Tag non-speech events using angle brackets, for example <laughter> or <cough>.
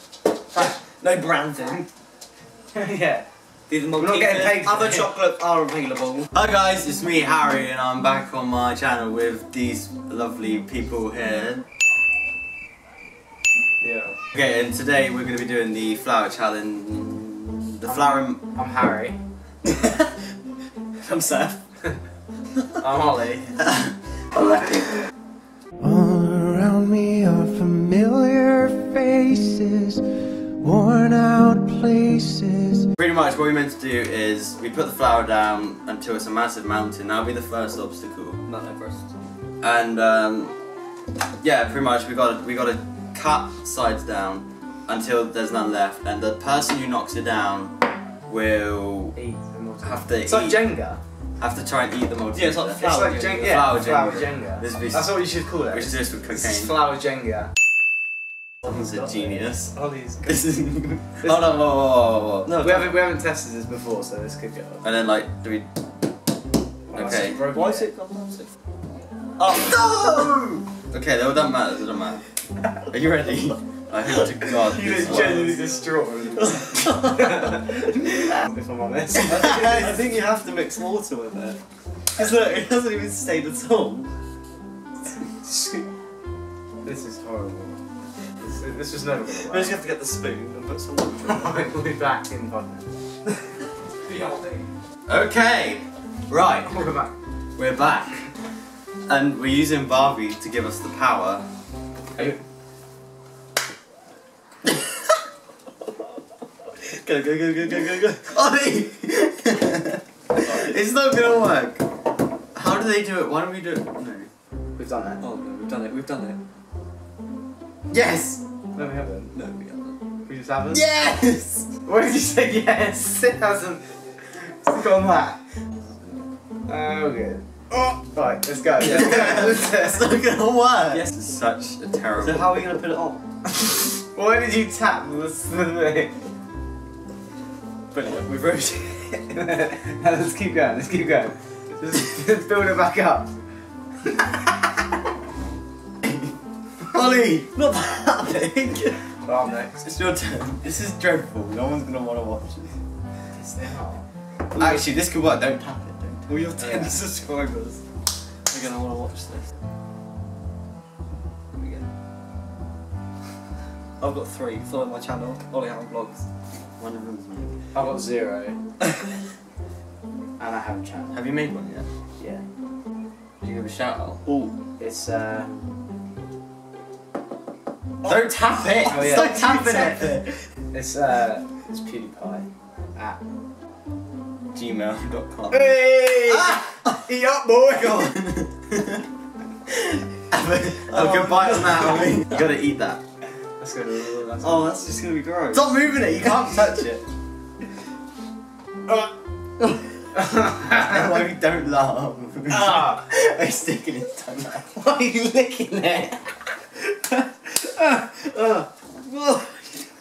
No branding. <laughs> yeah. These We're not getting paid Other chocolates are available. Hi guys, it's me Harry and I'm back on my channel with these lovely people here. Yeah. Okay, and today we're going to be doing the flour challenge. The flour. I'm Harry. <laughs> I'm Seth. I'm Ollie. All around me are familiar faces, worn out places. Pretty much what we're meant to do is we put the flour down until it's a massive mountain. That'll be the first obstacle. Not Everest. And um, yeah, pretty much we got we got to cut sides down until there's none left, and the person who knocks it down will Eat have to It's like eat, Jenga. have to try and eat the multi. Yeah, it's like It's Flour like Jenga. Jenga. Yeah, Flour flour Jenga. Jenga. This is- That's what you should call it. Which is just with This is cocaine. flour Jenga. Someone's a genius. Ollie's <laughs> good. This is. oh no! Whoa, whoa, whoa, whoa, whoa. No, We haven't, we haven't tested this before, so this could go. And then like, do we? Okay. Why is it gone plastic? Oh no! Okay, that doesn't matter. It doesn't matter. Are you ready? <laughs> I hope to God. You this look genuinely works. distraught. if I'm honest. I think you have to mix water with it. Because look, it hasn't even stayed at all. this is horrible. This, this was never First going you have to get the spoon and put some water in to. <laughs> We'll be back in five minutes. Okay. Right. We'll be back. We're back. And we're using Barbie to give us the power. Go, go, go, go, go, go, go. Ollie! it's not gonna work. How do they do it? Why don't we do it? No. We've done that. Oh no, we've done it, we've done it. Yes! No, we haven't. No, we haven't. We just haven't. Yes! Why did you say yes? It hasn't. It's gone that. Oh, good. Oh, right, let's go. Yeah. Let's <laughs> it's not gonna work. Yes. This is such a terrible. So how are we going to put it on? <laughs> Why did you tap this thing? Brilliant, we've rotated. <laughs> now let's keep going. Let's keep going. Just, just build it back up. <laughs> Ollie! Not that big. Well, I'm next. It's your turn. This is dreadful. No one's gonna wanna watch this. Actually, this could work. Don't tap it. Don't tap All your 10 Yeah. subscribers are going to want to watch this. I've got three. Follow my channel, Ollie Ham Vlogs. One of them's me. I've got zero. <laughs> and I have a channel. Have you made one yet? Yeah. Did you give a shout out? Oh, It's, uh. Don't tap it! Oh, yeah. Stop tapping Tap it! It's, uh. It's PewDiePie. At. Gmail.com. Hey! Ah! <laughs> Eat up, boy! Go on. <laughs> have a, have a good bite on that, Ollie. You gotta eat that. Let's go. That's oh, that's just going to be gross. Stop moving it, you can't <laughs> touch it. <laughs> Why you don't laugh? Ah! <laughs> I stick in his tongue. out? Why are you licking it?